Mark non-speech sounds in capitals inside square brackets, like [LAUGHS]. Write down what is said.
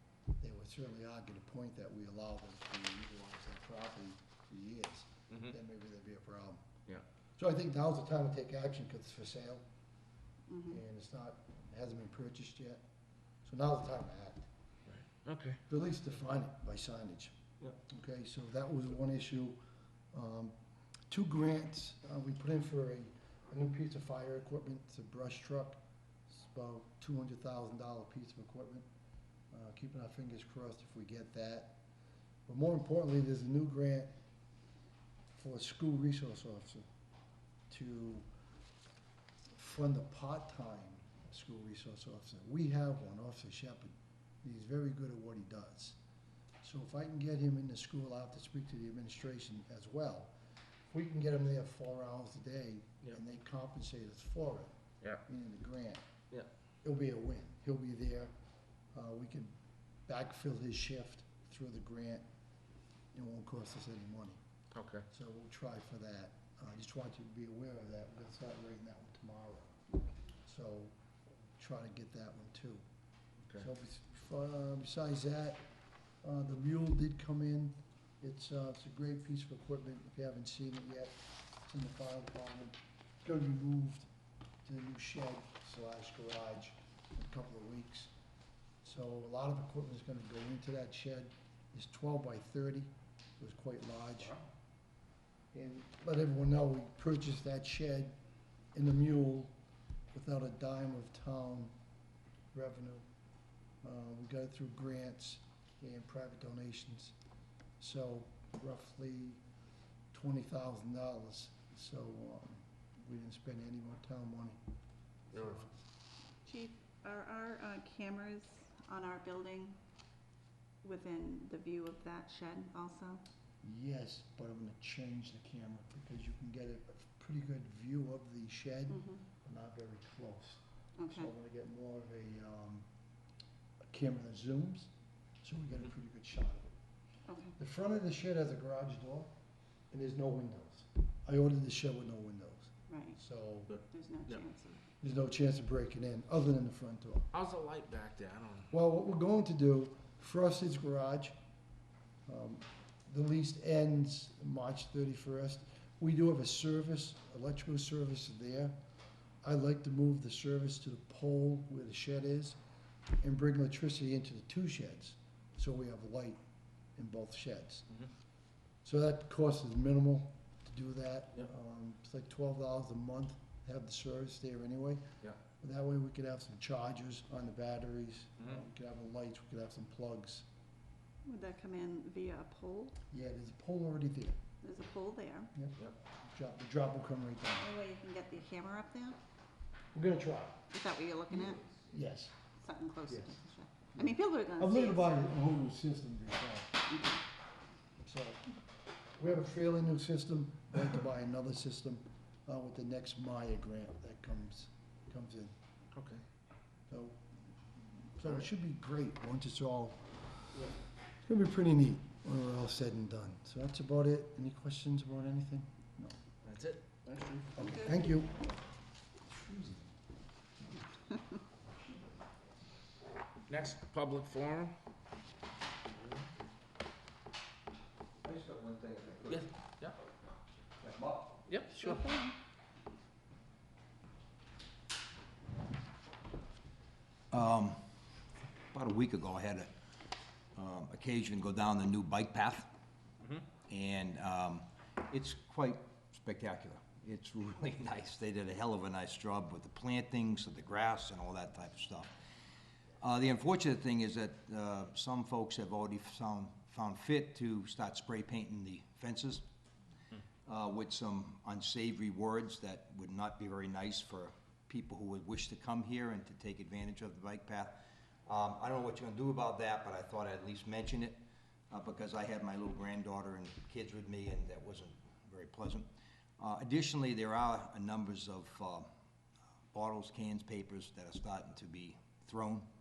they would certainly argue the point that we allow them to utilize that property for years, Mhm. then maybe there'd be a problem. Yeah. So I think now's the time to take action, cause it's for sale, Mhm. and it's not, it hasn't been purchased yet, so now's the time to act. Okay. But At least define it by signage. Yep. Okay, so that was one issue. Um, Two grants, uh, we put in for a, a new piece of fire equipment, it's a brush truck. It's about two hundred thousand dollar piece of equipment. Uh, keeping our fingers crossed if we get that. But more importantly, there's a new grant for a school resource officer to fund a part-time school resource officer. We have one, Officer Shepherd. He's very good at what he does. So if I can get him into school, I'll have to speak to the administration as well. If we can get him there four hours a day Yep. and they compensate us for it. Yeah. Meaning the grant. Yeah. It'll be a win. He'll be there. Uh, we can backfill his shift through the grant. It won't cost us any money. Okay. So we'll try for that. Uh, I just want you to be aware of that. We're gonna start writing that one tomorrow. So try to get that one too. Okay. So bes- uh, besides that, uh, the mule did come in. It's, uh, it's a great piece of equipment. If you haven't seen it yet, it's in the fire department. It's gonna be moved to the new shed slash garage in a couple of weeks. So a lot of equipment is gonna go into that shed. It's twelve by thirty. It was quite large. And let everyone know, we purchased that shed and the mule without a dime of town revenue. Uh, we got it through grants and private donations, so roughly twenty thousand dollars. So, um, we didn't spend any more town money. Beautiful. Chief, are our uh, cameras on our building within the view of that shed also? Yes, but I'm gonna change the camera because you can get a pretty good view of the shed, Mhm. but not very close. So Okay, I'm gonna get more of a, um, a camera that zooms, so we get a pretty good shot of it. okay, The front of the shed has a garage door, and there's no windows. I ordered the shed with no windows, right, so there's no Yeah. chance of, there's no chance of breaking in, other than the front door. How's the light back there? I don't know. Well, what we're going to do, Frosted's Garage, um, the lease ends March thirty-first. We do have a service, electrical service there. I'd like to move the service to the pole where the shed is and bring electricity into the two sheds, so we have light in both sheds. Mhm. So that cost is minimal to do that. Yeah. Um, It's like twelve dollars a month, to have the service there anyway. Yeah. That way we could have some chargers on the batteries, uh, Mhm. we could have the lights, we could have some plugs. would that come in via a pole? Yeah, there's a pole already there. There's a pole there. Drop, the drop will come right down. Any way you can get the camera up there? We're gonna try, Is that what you're looking Mm-hmm. at? yes. Something closer to Yes. the shed? I mean, people are gonna see it. I've learned about so- a whole new system before. So, we have a fairly new system, we have to buy another system, uh, with the next Maya grant that comes, comes in. Okay. So, so it should be great once it's all, it's gonna be pretty neat when we're all said and done. So that's about it. Any questions about anything? That's it. Thanks, Chief. Okay, thank you. Next public forum. I just got one thing if I could. Yeah, yeah. Like, Mark, Yep, sure. Um, about a week ago, I had a, um, occasion to go down the new bike path. Mm-hmm. And, um, it's quite spectacular. It's [LAUGHS] really nice. They did a hell of a nice job with the plantings and the grass and all that type of stuff. Uh, the unfortunate thing is that, uh, some folks have already found, found fit to start spray painting the fences uh, with some unsavory words that would not be very nice for people who would wish to come here and to take advantage of the bike path. Um, I don't know what you're gonna do about that, but I thought I'd at least mention it, uh, because I had my little granddaughter and kids with me, and that wasn't very pleasant. Uh, additionally, there are a numbers of, uh, bottles, cans, papers that are starting to be thrown.